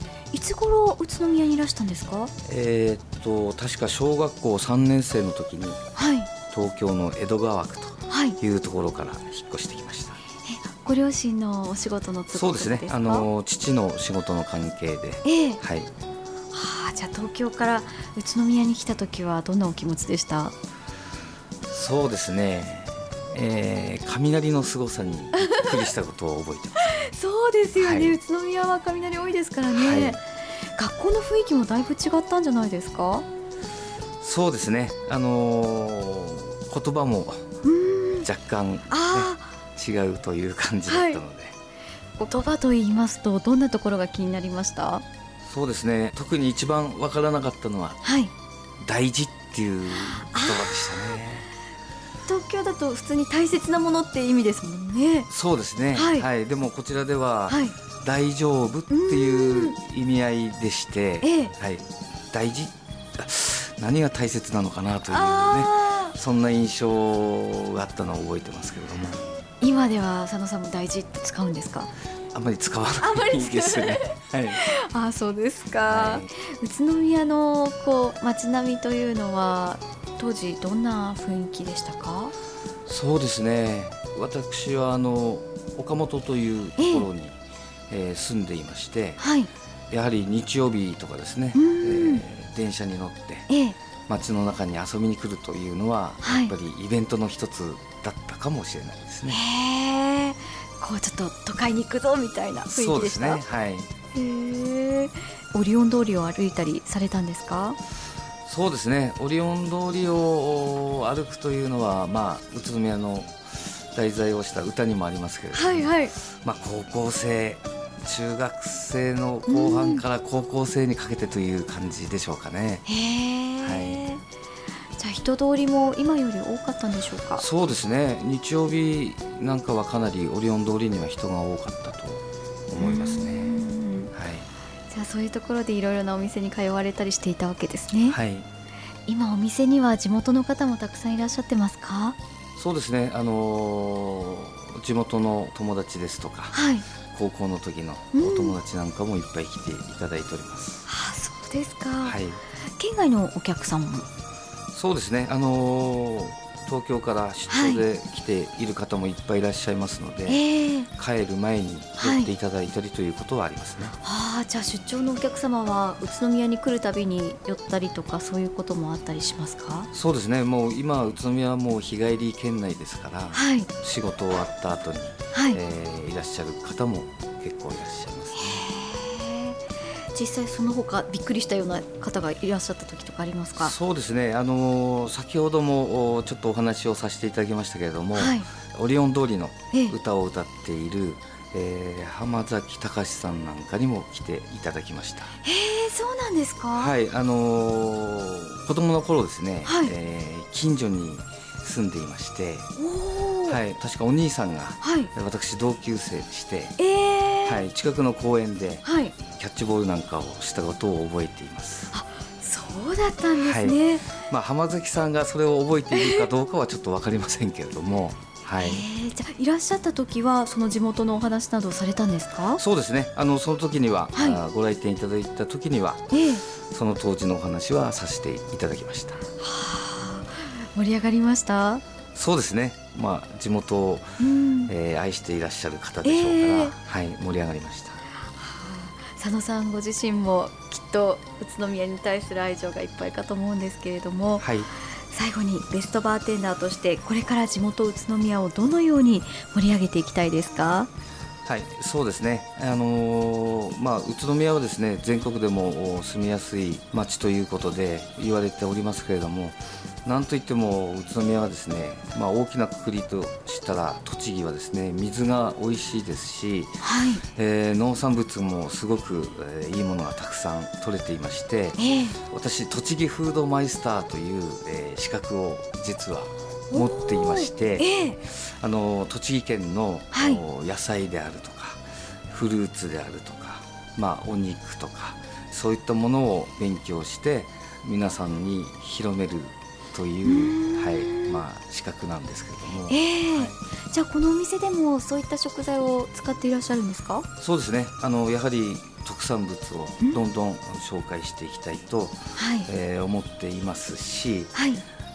いつ頃宇都宮にいらしたんですかえーっと確か小学校3年生の時にはい東京の江戸川区とはいいうところから引っ越してきましたご両親のお仕事の都合そうですねかあの父の仕事の関係でええはいはあじゃあ東京から宇都宮に来た時はどんなお気持ちでしたそうですね、えー、雷の凄さにびっくりしたことを覚えてますそうですよね、はい宇都宮は雷多いですからね、はい学校の雰囲気もだいぶ違ったんじゃないですか そうですねあのー言葉もうん若干あ違うという感じだったので、あ言葉と言いますとどんなところが気になりましたそうですね特に一番分からなかったのははい「大事」っていう言葉でしたね東京だと普通に大切なものって意味ですもんねそうですねははいい、でもこちらでははい「大丈夫」っていう意味合いでして、ええはい、大事あ何が大切なのかなというねああそんな印象があったのを覚えてますけれども、今では佐野さんも大事って使うんですかあんまり使わあんまなりい使わないですね。はい、ああそうですか、は宇都宮のこう街並みというのは当時どんな雰囲気でしたかい、そうですね。私はあの岡本というところに、えー住んでいまして、はいやはり日曜日とかですね、うえんー電車に乗ってええ街の中に遊びに来るというのは、はいやっぱりイベントの一つだったかもしれないですね。へえこうちょっと都会に行くぞみたいな雰そ囲気うでですしね。たはい。へえオリオン通りを歩いたりされたんですかそうですね、オリオン通りを歩くというのは、まあ、宇都宮の題材をした歌にもありますけれども、はいまあ、高校生、中学生の後半から高校生にかけてという感じでしょうかね。へえ、じゃあ人通りも今より多かったんでしょうかそうですね日曜日なんかはかなりオリオン通りには人が多かったと思いますうね。んはじゃあそういうところでいろいろなお店に通われたりしていたわけですね、い、はい今お店には地元の方もたくさんいらっしゃってますかそうですね、あのー地元の友達ですとか、はい高校の時のお友達なんかもいっぱい来ていただいております。あそうですか、はい、県外のお客さんもそうですね。あのー東京から出張で来ている方もいっぱいいらっしゃいますので、ええ帰る前にはい寄っていただいたりということはありますね。ああじゃあ出張のお客様は宇都宮に来るたびに寄ったりとかそういうこともあったりしますかそうですね。もう今宇都宮はもう日帰り圏内ですから、はい仕事終わった後に、はい、えーいらっしゃる方も結構いらっしゃいます。へえ実際その他びっくりしたような方がいらっしゃった時とかありますかそうですね。あのー先ほどもおちょっとお話をさせていただきましたけれども、はいオリオン通りのええ歌を歌っている、えー浜崎隆さんなんかにも来ていただきました。へえそうなんですかはいい、あのー子供の頃ですね、はいえー近所に住んでいまして、おおはい、確かお兄さんがはい、私同級生でして、ええ、はいい、近くの公園ではい、キャッチボールなんかをしたことを覚えています。そうだったんですね、まあ浜崎さんがそれを覚えているかどうかはちょっとわかりませんけれ ども、はい。へえじゃあいらっしゃった時はその地元のお話などをされたんですかそうですね。あのその時には、はいあーご来店いただいた時にはええその当時のお話はさせていただきました。はあ盛り上がりました。そうですね。まあ地元をうんえー愛していらっしゃる方でしょうから、えーはい、盛り上がりました。佐野さんご自身もきっと宇都宮に対する愛情がいっぱいかと思うんですけれども、はい、最後にベストバーテンダーとしてこれから地元宇都宮をどのように盛り上げていきたいですか。はい、そうですね。あのーまあ宇都宮はですね、全国でもお住みやすい町ということで言われておりますけれども、なんといっても宇都宮はですね、まあ大きな括りとしたら栃木はですね、水が美味しいですし、はい。えー農産物もすごく、えーいいものがたくさん取れていまして、ええ私栃木フードマイスターという、えー資格を実は持っていましてええあの栃木県の、はいお野菜であるとかフルーツであるとか、まあ、お肉とかそういったものを勉強して皆さんに広めるといううーんはい、まあ、資格なんですけれども、ええはいじゃあこのお店でもそういった食材を使っていらっしゃるんですかそうですねあのやはり特産物をどんどん紹介していきたいと、はい、えー思っていますしはい